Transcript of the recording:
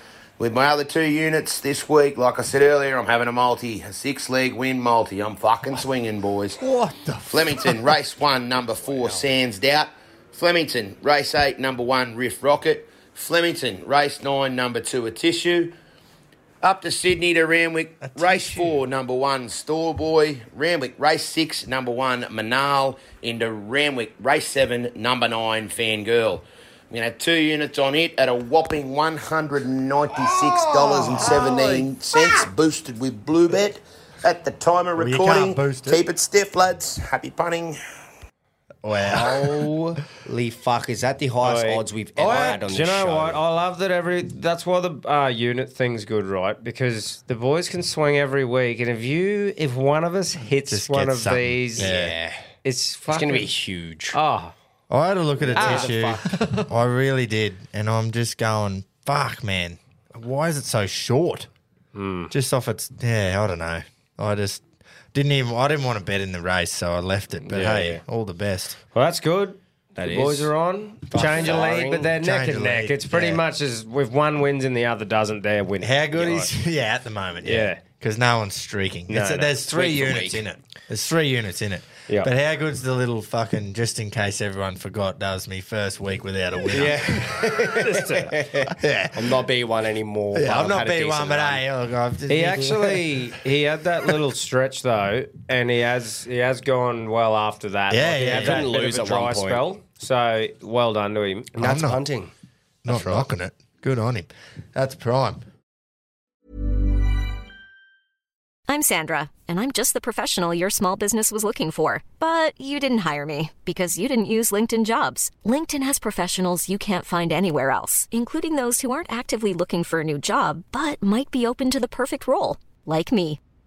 With my other two units this week, like I said earlier, I'm having a multi, a six leg win multi. I'm fucking swinging, boys. What the Flemington, race one, number four, Sands Doubt. Flemington, race eight, number one, Riff Rocket. Flemington, race nine, number two, a tissue. Up to Sydney to Ramwick, race four, number one, Storeboy. Ramwick, race six, number one, Manal. Into Ramwick, race seven, number nine, Fangirl. I'm going to have two units on it at a whopping $196.17, boosted with Bluebet. At the time of Well, Oh, you recording, can't boost it. keep it stiff, lads. Happy punning. Wow. Holy fuck, is that the highest odds we've ever had on Do this you know show? what? I love that every. That's why the uh, unit thing's good, right? Because the boys can swing every week, and if you, if one of us hits Just one get of something. these, Yeah. it's It's fucking going to be huge. Oh, I had a look at a Ah, tissue. I really did. And I'm just going, fuck, man. Why is it so short? Hmm. Just off its, yeah, I don't know. I just didn't even, I didn't want to bet in the race, so I left it. But Yeah, hey, yeah. all the best. well, that's good. That the is. boys are on. Change a lead, but they're neck Change and of neck. lead, It's pretty yeah. much as if one wins and the other doesn't, they're winning. How good You're is, yeah, at the moment, Yeah. yeah. Because no one's streaking. No, It's- no. There's three Week for units week. in it. There's three units in it. Yeah. But how good's the little fucking, just in case everyone forgot, that was me first week without a winner. I'm not B1 anymore. Yeah, but I'm not I've had a being one, decent but run. hey, look, I've just, He actually he had that little stretch though, and he has he has gone well after that. Yeah, he yeah. had He that couldn't bit lose of a at one dry point. spell. So well done to him. And I'm that's not- hunting. not knocking it. Good on him. That's prime. I'm Sandra, and I'm just the professional your small business was looking for. But you didn't hire me because you didn't use LinkedIn jobs. LinkedIn has professionals you can't find anywhere else, including those who aren't actively looking for a new job but might be open to the perfect role, like me.